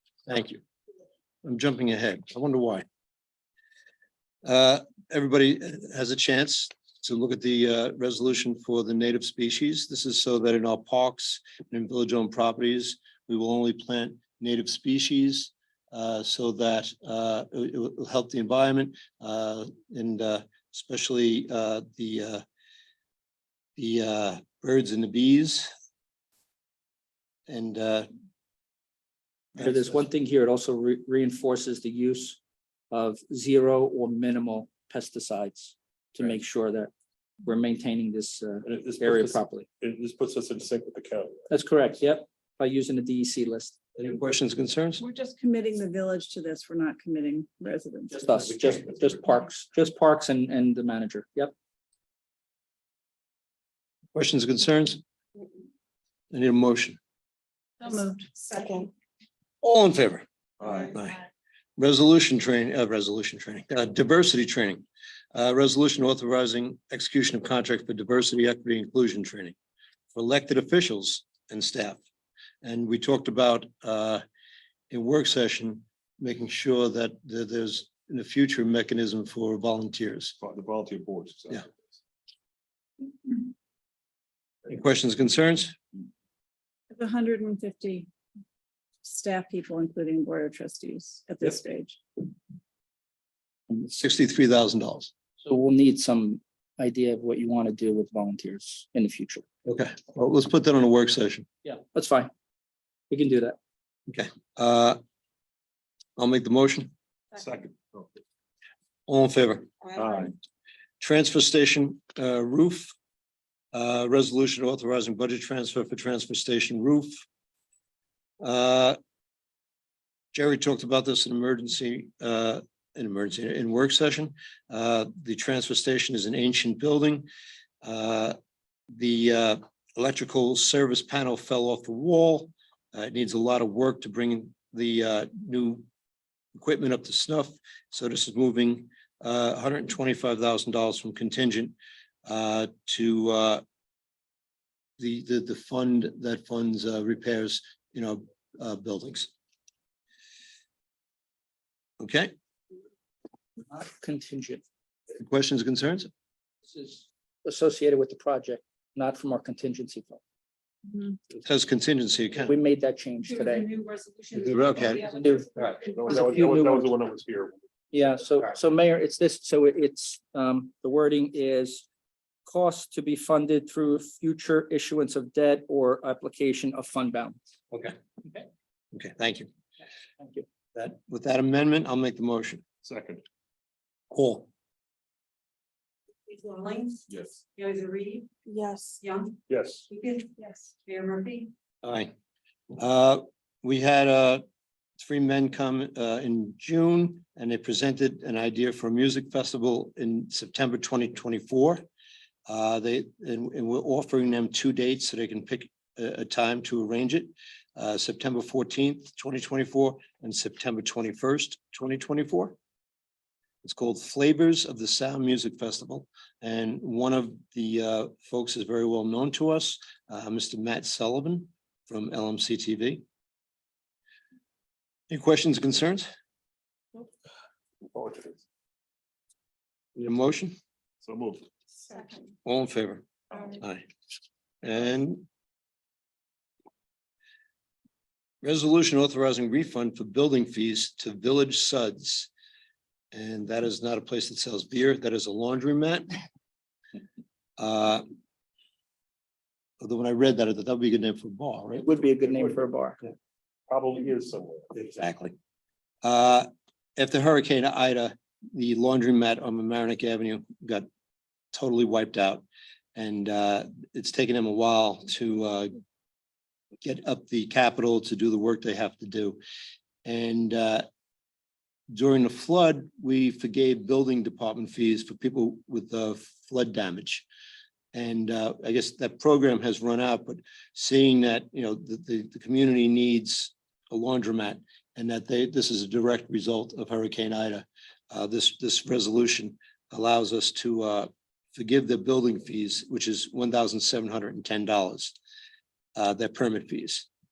thank you. I'm jumping ahead, I wonder why. Uh, everybody has a chance to look at the uh resolution for the native species. This is so that in our parks and in village-owned properties, we will only plant native species uh so that uh it it will it'll help the environment uh and uh especially uh the uh the uh birds and the bees. And uh So there's one thing here, it also re- reinforces the use of zero or minimal pesticides to make sure that we're maintaining this uh, And it- this area puts us, properly. it- this puts us in sync with the county. That's correct, yep, by using the DEC list, Any questions, concerns? We're just committing the village to this. We're not committing residents. just us, just, just parks, just parks and, and the manager, yep. Questions, concerns? I need a motion. moved. Second. All in favor? Aye. Aye. Resolution training, uh, resolution training, uh, diversity training. Uh, resolution authorizing execution of contract for diversity, equity, inclusion training for elected officials and staff. And we talked about, uh, in work session, making sure that th- there's in the future mechanism for volunteers. The volunteer boards. exactly. Any questions, concerns? hundred and fifty staff people, including board of trustees at this stage. Sixty-three thousand dollars. So we'll need some idea of what you want to do with volunteers in the future. Okay, well, let's put that on a work session. Yeah, that's fine. We can do that. Uh, I'll make the motion. Second. Oh. All in favor? Aye. Transfer station uh, roof. Uh, Resolution authorizing budget transfer for transfer station roof. Uh, Jerry talked about this in emergency, uh, in emergency, in work session. Uh, The transfer station is an ancient building. Uh, The uh, electrical service panel fell off the wall. Uh, It needs a lot of work to bring the uh, new equipment up to snuff. So this is moving uh, hundred and twenty-five thousand dollars from contingent, uh, to, uh, the, the, the fund that funds, uh, repairs, you know, uh, buildings. Okay, Not Contingent, questions, concerns? this is associated with the project, not from our contingency fund. It Says contingency We account. made that change today. New resolution. Okay. Yeah. New- Alright, That was There's a that was- few new that was ones. the one that was here. Yeah, so, Alright. so Mayor, it's this, so it- it's, um, the wording is costs to be funded through future issuance of debt or application of fund balance. Okay. Okay, thank you. Thank you. That, with that amendment, I'll make the motion. Second. Cool. Lines, Yes. Joyce Reed, Yes. Young, Yes. Dugan. Yes. Mayor Murphy. Aye. Uh, we had, uh, three men come, uh, in June and they presented an idea for a music festival in September twenty twenty-four. Uh, they, and, and we're offering them two dates so they can pick a, a time to arrange it. Uh, September fourteenth, twenty twenty-four and September twenty-first, twenty twenty-four. It's called Flavors of the Sound Music Festival. And one of the, uh, folks is very well known to us, uh, Mr. Matt Sullivan from LMC TV. Any questions, concerns, Need a motion, So moved. Second. all in favor? Aye. And resolution authorizing refund for building fees to Village Suds. And that is not a place that sells beer, that is a laundromat. Uh, Although when I read that, I thought that would be a good name for a bar, right? It would be a good name for a bar. Probably is somewhere. Exactly. Uh, after Hurricane Ida, the laundromat on Mamaroneck Avenue got totally wiped out. And, uh, it's taken them a while to, uh, get up the capital to do the work they have to do. And, uh, during the flood, we forgave building department fees for people with, uh, flood damage. And, uh, I guess that program has run out, but seeing that, you know, the, the, the community needs a laundromat and that they, this is a direct result of Hurricane Ida. Uh, this, this resolution allows us to, uh, forgive the building fees, which is one thousand seven hundred and ten dollars. Uh, their permit fees.